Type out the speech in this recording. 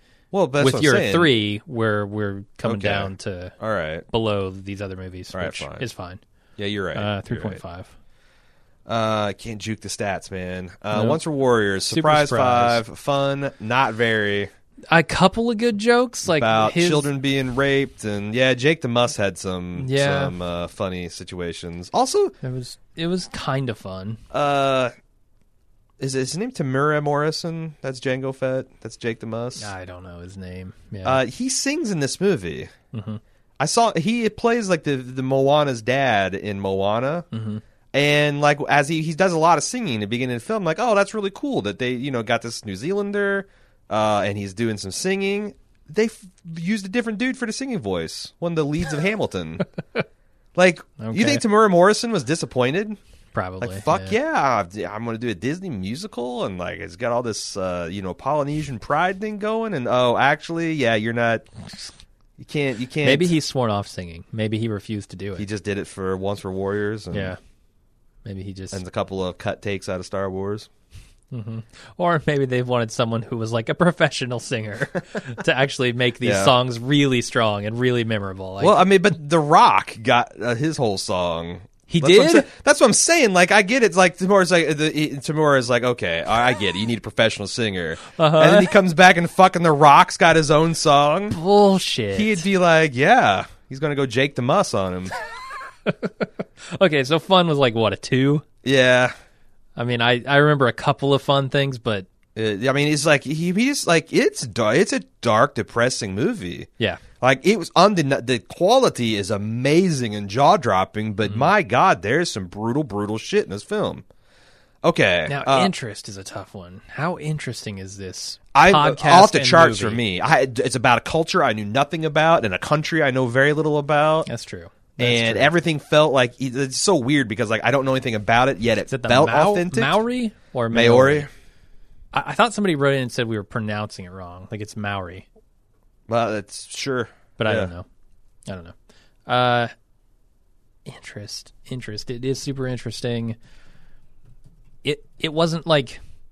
well, but that's what with I'm your saying. three, we're we're coming Okay. down to All right. below these other movies, All right, which fine. is fine. Yeah, you're right. Uh, You're three point right. five. Uh, can't juke the stats, man. Uh, No. Once for Warriors, Super surprise, surprise. five, fun, not very A couple of good jokes, like about his, children being raped, and yeah, Jake the Muss had some Yeah. some uh, funny situations. Also, It was it was kind of fun. uh, is his name Tamura Morrison? That's Django Fett. That's Jake the Muss. I don't know his name. Yeah, Mm-hmm. Uh, he sings in this movie. I saw he plays like the the Moana's dad in Moana, Mm-hmm. and like as he he does a lot of singing at the beginning of the film. Like, oh, that's really cool that they you know got this New Zealander, uh, and he's doing some singing. They f- used a different dude for the singing voice, one of the leads of Hamilton. Like, you Okay. think Tamura Morrison was disappointed? probably. Like, fuck yeah, I'm going to do a Disney musical, and like it's got all this, uh, you know, Polynesian pride thing going. And oh, actually, yeah, you're not. You can't. You can't. Maybe he's sworn off singing. Maybe he refused to do it. he just did it for Once for Warriors, and, yeah. Maybe he just, and a couple of cut takes out of Star Wars. or maybe they wanted someone who was like a professional singer to actually make these Yeah. songs really strong and really memorable. Like, well, I mean, but The Rock got uh, his whole song. He That's what I'm did? sa- That's what I'm saying. Like, I get it. Like, Tamura's like, the, he- Tamura's like, okay, I I get it. You need a professional singer. Uh-huh. And then he comes back and fucking The Rock's got his own song. bullshit. He'd be like, yeah, he's going to go Jake the Muss on him. okay, so fun was like what a two. Yeah. I mean, I I remember a couple of fun things, but Uh, I mean, it's like he, he just like it's dar- it's a dark, depressing movie. yeah, Like it was undeniable. The quality is amazing and jaw dropping, but my God, there's some brutal, brutal shit in this film. Okay. Now, uh, interest is a tough one. How interesting is this I, uh, podcast off the and charts movie? for me. I, it's about a culture I knew nothing about and a country I know very little about. That's true. and everything felt like it's so weird because like I don't know anything about it yet. It Is it the felt Mau- authentic. Maori or Maori? Maori. I, I thought somebody wrote in and said we were pronouncing it wrong, like it's Maori, Well, that's sure, but I Yeah. don't know. I don't know. Uh, interest, interest. It is super interesting. It it wasn't like